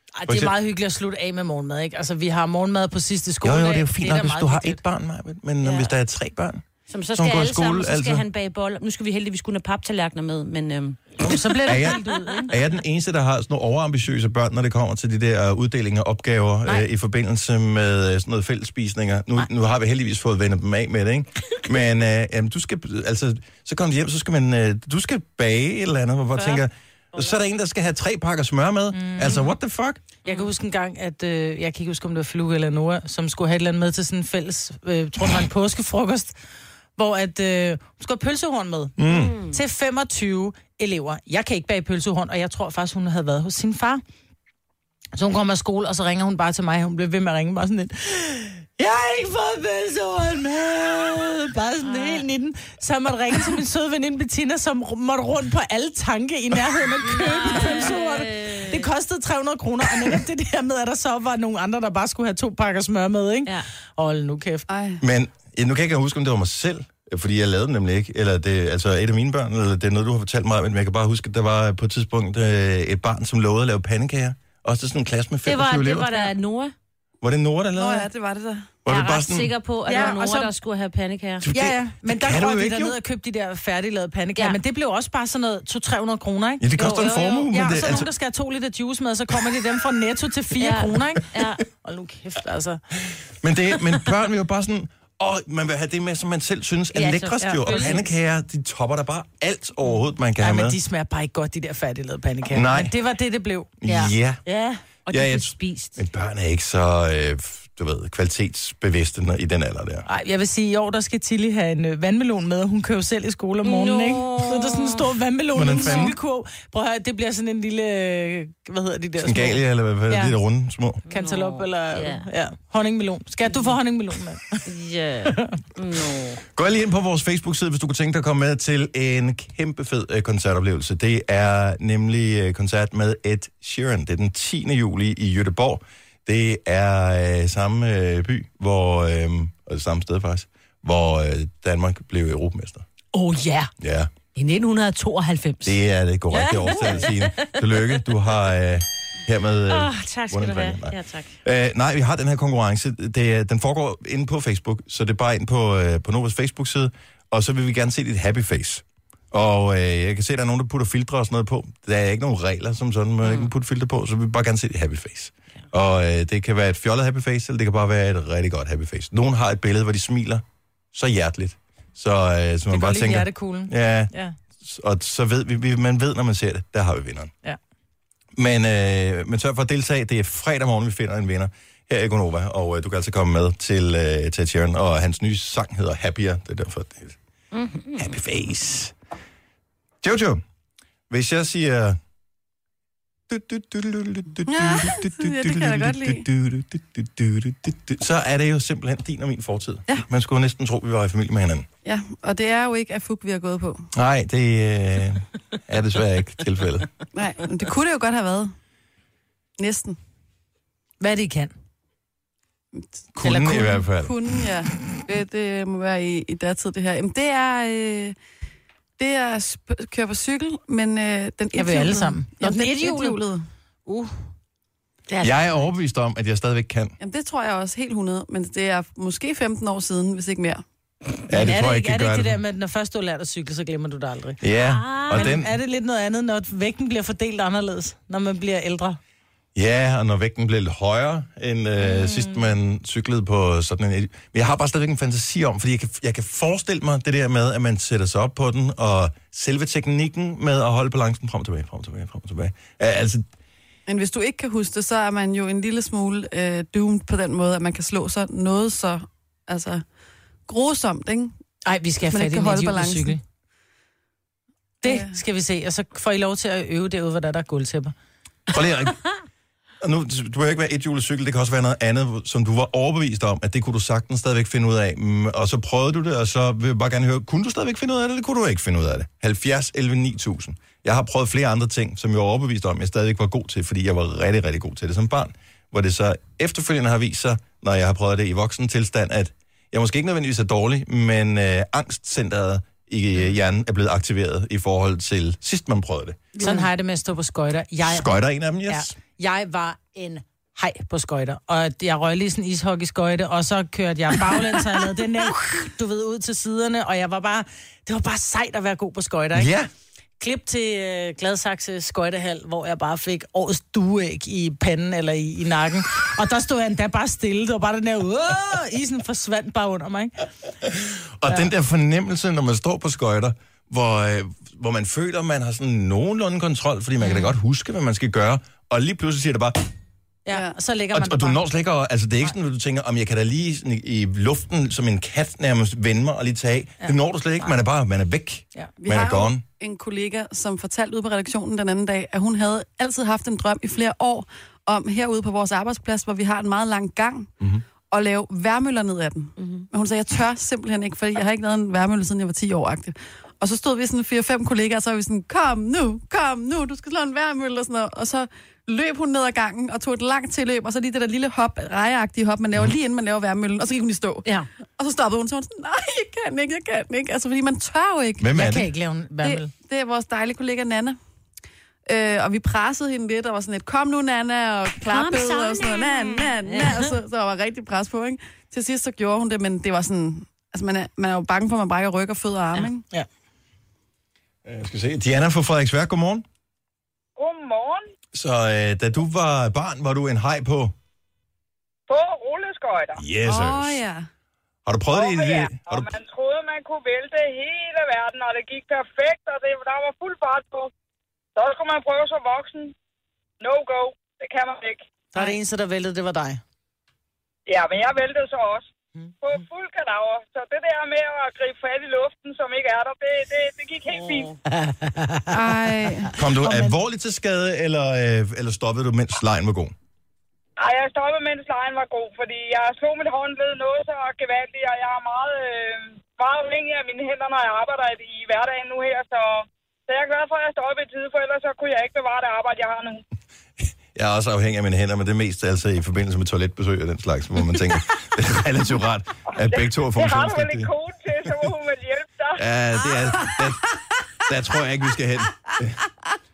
eksempel- er meget hyggeligt at slutte af med morgenmad, ikke? Altså, vi har morgenmad på sidste Jo, skoledag. jo, det er jo fint da nok, hvis meget du har hyggeligt. et barn, Maja, men ja. hvis der er tre børn. Som så Som skal går i alle skole, sammen, skole altså. og så skal altid. han bage boller. Nu skal vi heldigvis kunne have paptallerkener med, men øhm, Jo, Så bliver Er det jeg, helt ud, ikke? er jeg den eneste, der har sådan nogle overambitiøse børn, når det kommer til de der øh, uddelinger og opgaver øh, i forbindelse med øh, sådan noget fællesspisninger? Nu, nu har vi heldigvis fået vendt dem af med det, ikke? Men øh, jamen, du skal, altså, så kommer de hjem, så skal man, øh, du skal bage et eller andet, hvor man tænker, så er der en, der skal have tre pakker smør med. Mm. Altså, what the fuck? Jeg kan huske en gang, at øh, jeg kan ikke huske, om det var Flue eller Nora, som skulle have et eller andet med til sådan en fælles, øh, tror det var en påskefrokost, hvor at, øh, hun skulle have pølsehorn med mm. til 25 elever. Jeg kan ikke bage pølsehorn, og jeg tror faktisk, hun havde været hos sin far. Så hun kommer af skole, og så ringer hun bare til mig. Hun bliver ved med at ringe bare sådan lidt. Jeg har ikke fået pølsehorn med. Bare sådan Ej. helt 19. Så jeg måtte ringe til min søde veninde Bettina, som r- måtte rundt på alle tanke i nærheden og købe pølsehorn. Det kostede 300 kroner, og netop det der med, at der så var nogle andre, der bare skulle have to pakker smør med, ikke? Ja. Hold nu kæft. Ej. Men ja, nu kan jeg ikke huske, om det var mig selv, øh, fordi jeg lavede den nemlig ikke, eller det altså et af mine børn, eller det er noget, du har fortalt mig, om, men jeg kan bare huske, at der var på et tidspunkt øh, et barn, som lovede at lave pandekager. Også til sådan en klasse med det, var, 25 det elever. var da Nora. Var det Nora, der lavede Nå det? ja, det var det der. Var det Jeg er bare ret sådan, sikker på, at Ja, det var og Nora, så- der skulle have pandekager. Det- Ja, ja. Men kan der du røg jo vi ikke, jo. derned og købte de der færdiglavede pandekager. Ja. Ja. Men det blev også bare sådan noget 200-300 kroner, ikke? Ja, det koster Jo, en jo, jo. formue, men Ja, og det, så er nogen, der altså, skal have to liter juice med, og så kommer de dem fra Netto til 4 Ja. ja. kroner, ikke? Ja. Hold nu kæft, altså. men, det, men børn vil jo bare sådan, og man vil have det med, som man selv synes er Ja, ja, så- lækrest ja, jo. Og præcis. pandekager, de topper der bare alt overhovedet, man kan Ja, have med. men de smager bare ikke godt, de der færdiglavede pandekager. Nej. Men det var det, det blev. Ja. ja. Ja, og Ja, det ja, jeg- blev spist. Men børn er ikke så, øh, du ved, kvalitetsbevidste når- i den alder der. Ej, jeg vil sige, i år, der skal Tilly have en øh, vandmelon med, og hun kører jo selv i skole om morgenen, Nå. ikke? Så er der sådan en stor vandmelon med Hvordan en fanden? syltekurv. Prøv at høre, det bliver sådan en lille, øh, hvad hedder de der En galia, eller hvad- hvad ja. Ja. de der runde små. Cantaloupe Nå, eller ja. ja. honningmelon. Skal du få honningmelon med? Ja. Nå. Gå lige ind på vores Facebook-side, hvis du kunne tænke dig at komme med til en kæmpe fed øh, koncertoplevelse. Det er nemlig øh, koncert med Ed Sheeran. Det er den 10. juli i Göteborg. Det er øh, samme øh, by, hvor, øh, og samme sted faktisk, hvor øh, Danmark blev europamester. Oh ja, Ja, i 1992. det er det korrekte årstal, Signe. Tillykke, du har øh, hermed... Øh, Åh, tak skal du vundet have. præmien. Nej. Ja, tak. Øh, nej, vi har den her konkurrence. Det, er- den foregår inde på Facebook, så det er bare ind på, øh, på Novas Facebook-side. Og så vil vi gerne se dit happy face. Og øh, jeg kan se, at der er nogen, der putter filtre og sådan noget på. Der er ikke nogen regler som sådan, man mm. kan putte filter på, så vi vil bare gerne se dit happy face. Og øh, det kan være et fjollet happy face, eller det kan bare være et rigtig godt happy face. Nogen har et billede, hvor de smiler så hjerteligt. Så, øh, så man Det går bare lige i tænker, hjertekuglen. ja, Ja. og så ved vi- vi, man ved, når man ser det, der har vi vinderen. Ja. Men, øh, men sørg for at deltage. Det er fredag morgen, vi finder en vinder her i Gonova, og øh, du kan altså komme med til øh, Ted Sheeran, og hans nye sang hedder Happier. Det er derfor, det Happy face. Jojo, hvis jeg siger... Så er det jo simpelthen din og min fortid. Ja. Man skulle næsten tro, vi var i familie med hinanden. Ja, og det er jo ikke af fug, vi har gået på. Nej, det øh, er desværre ikke tilfældet. Nej, men det kunne det jo godt have været. Næsten. Hvad det I kan. Kunne, kunne i hvert fald. Kunne, ja. Det, det må være i, i datid, det her. Jamen, det er... Øh, det er at sp- køre på cykel, men øh, den Jeg vil ethjulede- alle sammen. Nå, Jamen, den den ethjulede. ethjulede. Uh. Jeg er overbevist om, at jeg stadigvæk kan. Jamen, det tror jeg også helt 100, men det er måske 15 år siden, hvis ikke mere. Ja, det er tror jeg det, ikke, er det det gør ikke det der det. med, at når først du har lært at cykle, så glemmer du det aldrig? Ja, og Den... den, Ah, Er det lidt noget andet, når vægten bliver fordelt anderledes, når man bliver ældre? Ja, og når vægten blev lidt højere, end øh, mm. sidst man cyklede på sådan en... Men jeg har bare stadigvæk en fantasi om, fordi jeg kan, jeg kan forestille mig det der med, at man sætter sig op på den, og selve teknikken med at holde balancen frem og tilbage, frem og tilbage, frem og tilbage. Ja, altså, Men hvis du ikke kan huske det, så er man jo en lille smule øh, doomed på den måde, at man kan slå sig noget så altså, grusomt, ikke? Nej, vi skal have Man fat ikke i kan en holde idiot balancen. cykel. Det Ja. skal vi se, og så får I lov til at øve derude, hvor der, der er guldtæpper. prøv lige at... Og Nu, du behøver ikke være et cykel, det kan også være noget andet, som du var overbevist om, at det kunne du sagtens stadigvæk finde ud af. Mm, Og så prøvede du det, og så vil jeg bare gerne høre, kunne du stadigvæk finde ud af det, eller kunne du ikke finde ud af det? 70, 11, 9000. Jeg har prøvet flere andre ting, som jeg var overbevist om, jeg stadigvæk var god til, fordi jeg var rigtig, rigtig god til det som barn. Hvor det så efterfølgende har vist sig, når jeg har prøvet det i voksen tilstand, at jeg måske ikke nødvendigvis er dårlig, men øh, angstcenteret i øh, hjernen er blevet aktiveret i forhold til sidst, man prøvede det. Sådan har jeg det med at stå på skøjter. Jeg, Skøjter en af dem, yes? ja, jeg var en hej på skøjter, og jeg røg lige sådan en ishockeyskøjte, og så kørte jeg baglæns, og jeg lavede den der, du ved, ud til siderne, og jeg var bare, det var bare sejt at være god på skøjter, ikke? Ja. Klip til øh, Gladsaxe skøjtehal, hvor jeg bare fik årets dueæg i panden eller i, i nakken. Og der stod jeg endda bare stille. Det var bare den der, Åh! isen forsvandt bare under mig. Ikke? Og ja. den der fornemmelse, når man står på skøjter, hvor, øh, hvor man føler, man har sådan nogenlunde kontrol, fordi man kan da godt huske, hvad man skal gøre, og lige pludselig siger det bare, Ja, og så ligger og, man der og du bare. når slet ikke, at- altså det er ikke sådan, at du tænker, om jeg kan da lige sådan, i luften som en kat nærmest vende mig og lige tage af. Ja. Det når du slet ikke, man er bare, man er væk, Ja. Vi man er har jo gone. en kollega, som fortalte ude på redaktionen den anden dag, at hun havde altid haft en drøm i flere år om herude på vores arbejdsplads, hvor vi har en meget lang gang, mm-hmm. at lave værmøller ned ad den. Mhm. Mm-hmm. Men hun sagde, jeg tør simpelthen ikke, fordi jeg har ikke lavet en værmølle, siden jeg var 10 år agtig. Og så stod vi sådan fire-fem kollegaer, og så var vi sådan, kom nu, kom nu, du skal slå en værmølle og sådan noget. Og så løb hun ned ad gangen og tog et langt tilløb, og så lige det der lille hop, rejeagtige hop, man laver lige inden man laver værmøllen, og så gik hun i stå. Mhm. Ja. Og så stoppede hun, så var hun sådan, nej, jeg kan ikke, jeg kan ikke. Altså, fordi man tør jo ikke. Hvem er Jeg kan det? ikke lave en Det, vandel. det er vores dejlige kollega Nana. Øh, og vi pressede hende lidt, og var sådan lidt, kom nu, Nana, og klappede, så, og sådan noget, Nana, Nana, ja. og så, så var rigtig pres på, ikke? Til sidst så gjorde hun det, men det var sådan, altså man er, man er jo bange for, at man brækker ryg og fødder og arme, ja. ikke? Ja. Jeg skal se. Diana fra Frederiksværk, godmorgen. Godmorgen. Så øh, da du var barn, var du en hej på? På rulleskøjter. Yes, Åh oh, ja. Har du prøvet det? i Åh, dit- ja. Har Og du... man troede, man kunne vælte hele verden, og det gik perfekt, og det, der var fuld fart på. Så skulle man prøve som voksen. No go. Det kan man ikke. Der er det eneste, der væltede, det var dig. Ja, men jeg væltede så også. Mm. På fuld kadaver. Så det der med at gribe fat i luften, som ikke er der, det, det, det gik helt fint. Ej. Kom du alvorligt til skade, eller, øh, eller stoppede du, mens lejen var god? Ej, jeg stoppede, mens lejen var god, fordi jeg slog mit håndled noget så gevaldigt, og jeg er meget, øh, meget afhængig af mine hænder, når jeg arbejder i, i hverdagen nu her, så, så jeg er glad for, at jeg stoppede i tide, for ellers så kunne jeg ikke bevare det arbejde, jeg har nu. Jeg er også afhængig af mine hænder, men det er mest altså i forbindelse med toiletbesøg og den slags, hvor man tænker, det er relativt rart, at begge to er Det har du vel funktionsdygtige. en kone til, så må hun vel hjælpe dig. Ja, det er, der, der tror jeg ikke, vi skal hen.